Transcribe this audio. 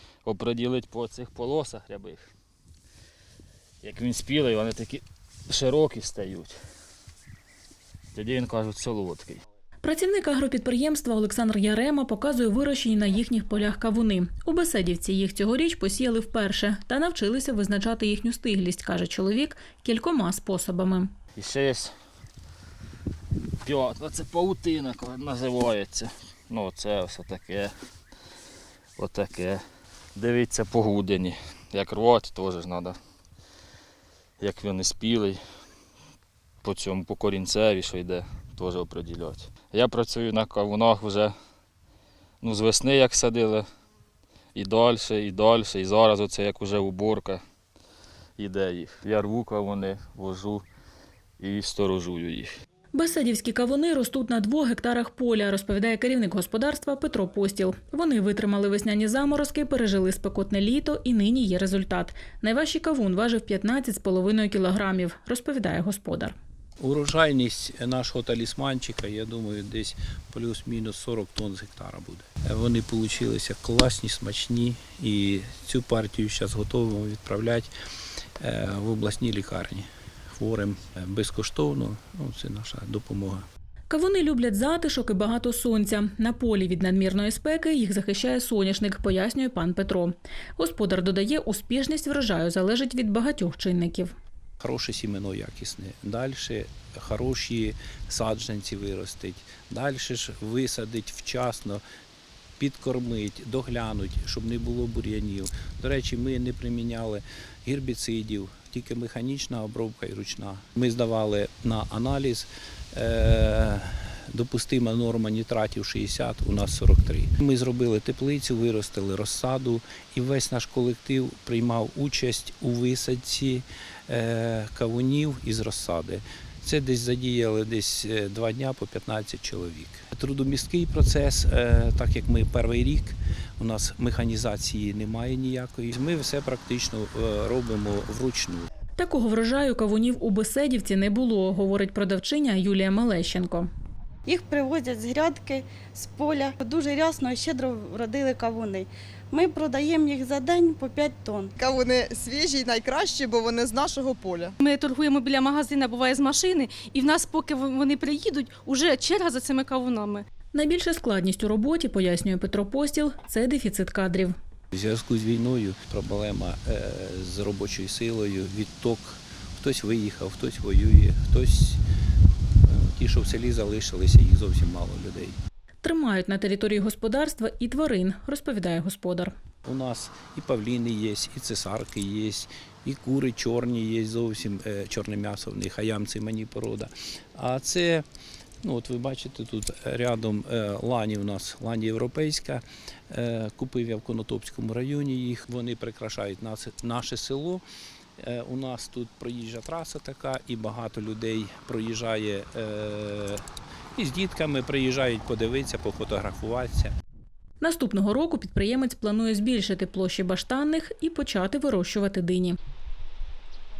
оприділити по цих полосах рябих. Як він спілий, вони такі широкі стають. Тоді він кажуть солодкий. Працівник агропідприємства Олександр Ярема показує вирощені на їхніх полях кавуни. У Беседівці їх цьогоріч посіяли вперше та навчилися визначати їхню стиглість, каже чоловік, кількома способами. І ще є п'ятна, це паутина називається. Ну, це ось таке. Отаке. Дивіться по гудені. Як рвати, теж ж треба. Як не спілий. По цьому, по корінцеві, що йде, теж оприділяти. Я працюю на кавунах вже ну, з весни як садили. І далі, і далі. І зараз оце як вже уборка іде їх. Я рву кавуни, вожу і сторожую їх. Беседівські кавуни ростуть на двох гектарах поля, розповідає керівник господарства Петро Постіл. Вони витримали весняні заморозки, пережили спекотне літо і нині є результат. Найважчий кавун важив 15,5 кілограмів, розповідає господар. Урожайність нашого талісманчика, я думаю, десь плюс-мінус 40 тонн з гектара буде. Вони вийшли класні, смачні, і цю партію зараз готовимо відправляти е, в обласні лікарні хворим е, безкоштовно. Ну, це наша допомога. Кавуни люблять затишок і багато сонця. На полі від надмірної спеки їх захищає соняшник, пояснює пан Петро. Господар додає, успішність врожаю залежить від багатьох чинників. Хороше сімено якісне. Далі хороші саджанці виростить. Далі ж висадить вчасно, підкормить, доглянуть, щоб не було бур'янів. До речі, ми не приміняли гербіцидів, тільки механічна обробка і ручна. Ми здавали на аналіз. Е- Допустима норма нітратів 60, у нас 43. Ми зробили теплицю, виростили розсаду, і весь наш колектив приймав участь у висадці кавунів із розсади. Це десь задіяли десь е, два дня по 15 чоловік. Трудомісткий процес, е, так як ми перший рік, у нас механізації немає ніякої. Ми все практично е, робимо вручну. Такого врожаю кавунів у Беседівці не було, говорить продавчиня Юлія Малещенко. Їх привозять з грядки, з поля. Дуже рясно і щедро вродили кавуни. Ми продаємо їх за день по 5 тонн. Кавуни свіжі, найкращі, бо вони з нашого поля. Ми торгуємо біля магазина, буває з машини, і в нас, поки вони приїдуть, уже черга за цими кавунами. Найбільша складність у роботі, пояснює Петро Постіл, це дефіцит кадрів. У зв'язку з війною проблема е, з робочою силою, відток. Хтось виїхав, хтось воює, хтось ті, що в селі залишилися, їх зовсім мало людей. Тримають на території господарства і тварин, розповідає господар. У нас і павліни є, і цесарки є, і кури чорні є зовсім е, чорне м'ясо в них, а ямці мені порода. А це, ну от ви бачите, тут рядом е, лані у нас, лані європейська. Е, Купив я в Конотопському районі їх. Вони прикрашають наше село. Е, У нас тут проїжджа траса така, і багато людей проїжджає із і з дітками приїжджають подивитися, пофотографуватися. Наступного року підприємець планує збільшити площі баштанних і почати вирощувати дині.